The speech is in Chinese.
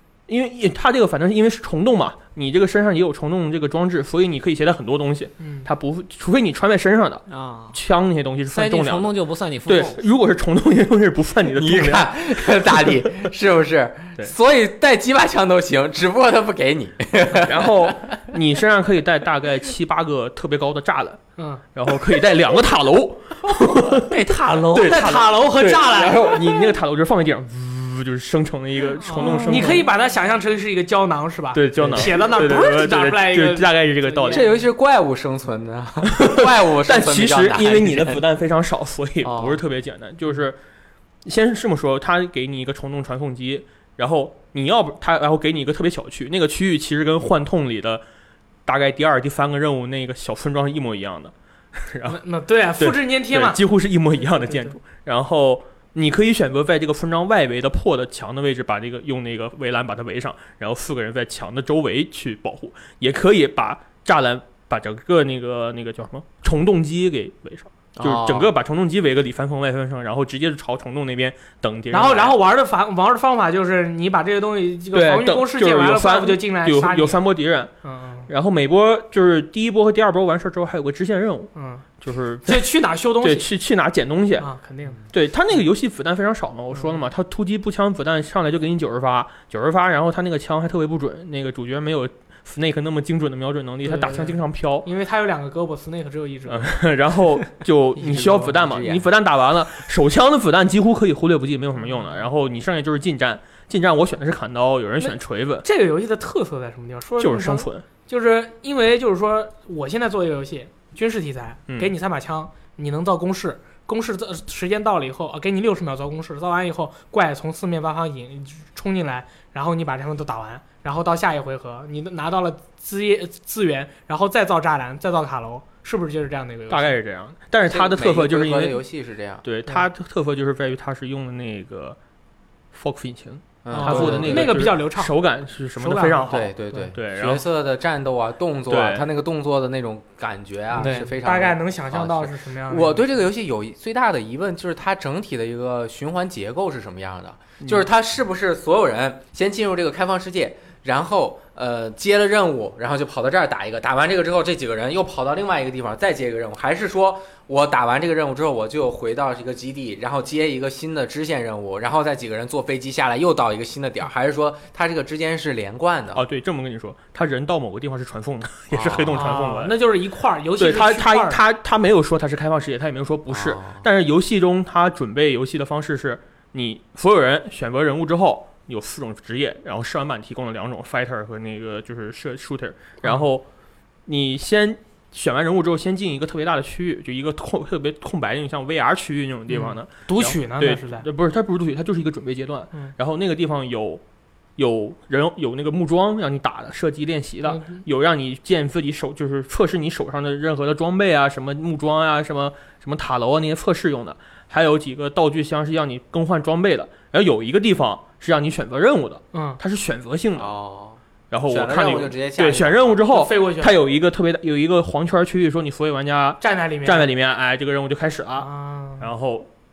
因为因它这个反正是因为是虫洞嘛，你这个身上也有虫洞这个装置，所以你可以携带很多东西。嗯它不，除非你穿在身上的啊，枪那些东西是塞算进重虫量的。洞就不算你负对重。，如果是虫洞，那些东西是不算 你的重你量。看 大力是不是？ 对所以带几把枪都行，只不过他不给你。然后你身上可以带大概七八个特别高的栅栏，嗯，然后可以带两个塔楼，带塔楼，对带塔楼和栅对然栏，后你那个塔楼就是放在地上，呜， 就是生成了一个虫洞生嗯成。你可以把它想象成是一个胶囊是吧？，对胶囊，写到那儿对对不是对对拿出来一对个大概是这个道理。这游戏是怪物生存 的，怪物生但存其比较实难因为你的子弹非常少， 所以哦不是特别简单。就是先是这么说，他给你一个虫洞传送机，然后你要不他，然后给你一个特别小的区域，那个区域其实跟幻痛里的大概第二、第三个任务那个小村庄是一模一样的，然后那那对啊，对复制粘贴对，嘛，几乎是一模一样的建筑。然后你可以选择在这个村庄外围的破的墙的位置，把这个用那个围栏把它围上，然后四个人在墙的周围去保护，也可以把栅栏把整个那个那个叫什么虫洞机给围上。哦就是哦整个把虫洞机围个里三层外三层，然后直接就朝虫洞那边等敌人来。然后，然后玩的法玩的方法就是你把这个东西这个对防御等工事就是建完有了，翻怪物就进来有杀你有。三波敌人，嗯然后每波就是第一波和第二波完事儿之后，还有个支线任务，嗯嗯，就是这去哪儿修东对嗯西去去哪儿捡东西。啊？肯定的。对他那个游戏子弹非常少嘛，我说了嘛，他突击步枪子弹上来就给你九十发，九十发，然后他那个枪还特别不准，那个主角没有 Snake 那么精准的瞄准能力，对他打枪经常 飘。因为他有两个胳膊，Snake 只有一只。嗯然后就你需要子弹嘛，一只眼你子弹打完了，手枪的子弹几乎可以忽略不计，没有什么用的。然后你剩下就是近战，近战我选的是砍刀，有人选锤子，这个游戏的特色在什么地方？说就是生生存。就是因为就是说，我现在做一个游戏，军事题材，嗯给你三把枪，你能造工事，工事造时间到了以后，啊，给你六十秒造工事，造完以后，怪从四面八方引冲进来，然后你把他们都打完，然后到下一回合你拿到了资业资源，然后再造栅栏，再造卡楼，是不是就是这样的一个游戏？大概是这样。但是它的特色就是因每一个回合的为，游戏是这样，对它的特色就是在于它是用的那个 Fox 引擎，嗯哦它做的对那那个个就是比较流畅手感是什么手都感非常好。对对对对然后角色的战斗啊、动作啊，对他那个动作的那种感觉啊，对是非常大概。能想象到啊是什么样的。我对这个游戏有一最大的疑问，就是它整体的一个循环结构是什么样的？嗯就是它是不是所有人先进入这个开放世界，然后呃接了任务，然后就跑到这儿打一个，打完这个之后，这几个人又跑到另外一个地方再接一个任务，还是说我打完这个任务之后，我就回到一个基地，然后接一个新的支线任务，然后再几个人坐飞机下来又到一个新的点儿，还是说它这个之间是连贯的？哦，对，这么跟你说，他人到某个地方是传送的，也是黑洞传送啊的。那就是一块儿，尤其对是他，区块他儿他他没有说他是开放世界，他也没有说不是。哦但是游戏中他准备游戏的方式是，你所有人选择人物之后有四种职业，然后试玩版提供了两种 fighter 和那个就是射 shooter，然嗯后你先。选完人物之后，先进一个特别大的区域，就一个空特别空白的那种像 VR 区域那种地方呢。嗯读取呢，对那是在对，不是，它不是读取，它就是一个准备阶段。嗯然后那个地方有有人有那个木桩让你打的，射击练习的，嗯有让你建自己手，就是测试你手上的任何的装备啊，什么木桩啊，什么什么塔楼啊那些测试用的，还有几个道具箱是让你更换装备的，然后有一个地方是让你选择任务的，嗯，它是选择性的。哦，然后我选了看任务那就个直接下对一个选任务之后，飞过去了，它有一个特别的有一个黄圈区域，说你所有玩家站在里面，站在里面，哎，这个任务就开始了。啊，然后